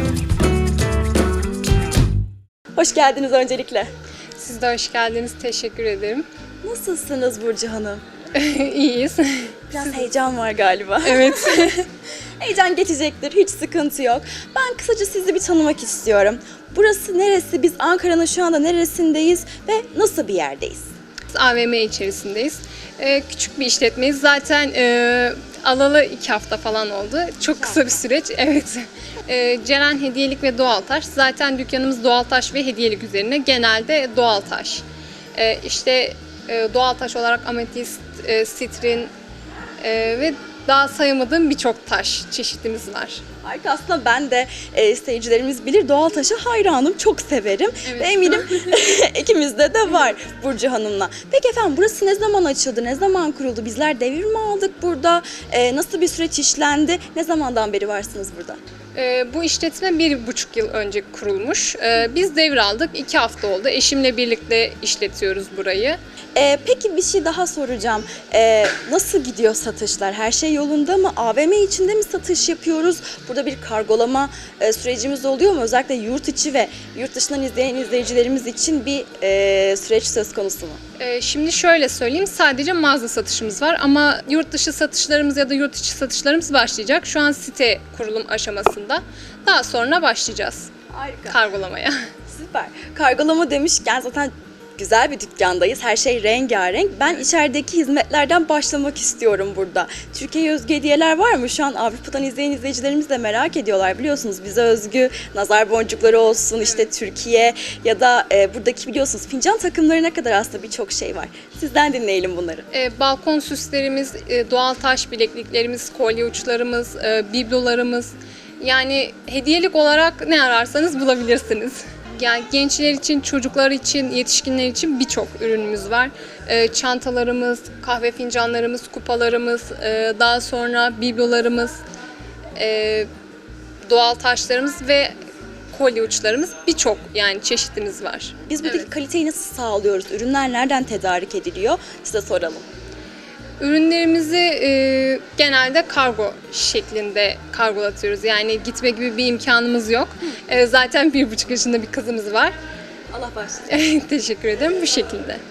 Hoş geldiniz öncelikle. Siz de hoş geldiniz. Teşekkür ederim. Nasılsınız Burcu Hanım? İyiyiz. Biraz heyecan var galiba. evet. heyecan geçecektir, hiç sıkıntı yok. Ben kısaca sizi bir tanımak istiyorum. Burası neresi? Biz Ankara'nın şu anda neresindeyiz ve nasıl bir yerdeyiz? AVM içerisindeyiz. Ee, küçük bir işletmeyiz. Zaten e, alalı iki hafta falan oldu. Çok kısa bir süreç. Evet. Ee, Ceren Hediyelik ve Doğal Taş. Zaten dükkanımız Doğal Taş ve Hediyelik üzerine. Genelde Doğal Taş. Ee, işte e, Doğal Taş olarak ametist, e, sitrin e, ve daha sayamadığım birçok taş çeşitimiz var. Harika aslında ben de e, seyircilerimiz bilir doğal taşa hayranım, çok severim. Evet. Ve eminim ikimizde de var Burcu Hanım'la. Peki efendim burası ne zaman açıldı, ne zaman kuruldu? Bizler devir mi aldık burada? E, nasıl bir süreç işlendi? Ne zamandan beri varsınız burada? Ee, bu işletme bir buçuk yıl önce kurulmuş. Ee, biz devraldık. iki hafta oldu. Eşimle birlikte işletiyoruz burayı. E, peki bir şey daha soracağım. E, nasıl gidiyor satışlar? Her şey yolunda mı? AVM içinde mi satış yapıyoruz? Burada bir kargolama e, sürecimiz oluyor mu? Özellikle yurt içi ve yurt dışından izleyen izleyicilerimiz için bir e, süreç söz konusu mu? Ee, şimdi şöyle söyleyeyim. Sadece mağaza satışımız var ama yurt dışı satışlarımız ya da yurt içi satışlarımız başlayacak. Şu an site kurulum aşamasında. Daha sonra başlayacağız Harika. kargolamaya. Süper. Kargolama demişken zaten güzel bir dükkandayız. Her şey rengarenk. Ben içerideki hizmetlerden başlamak istiyorum burada. Türkiye'ye özgü hediyeler var mı? Şu an Avrupa'dan izleyen izleyicilerimiz de merak ediyorlar. Biliyorsunuz bize özgü nazar boncukları olsun işte Türkiye ya da e, buradaki biliyorsunuz fincan takımlarına kadar aslında birçok şey var. Sizden dinleyelim bunları. Ee, balkon süslerimiz, e, doğal taş bilekliklerimiz, kolye uçlarımız, e, biblolarımız. Yani hediyelik olarak ne ararsanız bulabilirsiniz. Yani gençler için, çocuklar için, yetişkinler için birçok ürünümüz var. Ee, çantalarımız, kahve fincanlarımız, kupalarımız, e, daha sonra biblolarımız, e, doğal taşlarımız ve kolye uçlarımız birçok yani çeşitimiz var. Biz buradaki Evet. kaliteyi nasıl sağlıyoruz? Ürünler nereden tedarik ediliyor? Size soralım. Ürünlerimizi e, genelde kargo şeklinde kargolatıyoruz. Yani gitme gibi bir imkanımız yok. E, zaten bir buçuk yaşında bir kızımız var. Allah başlasın. Teşekkür ederim bu şekilde.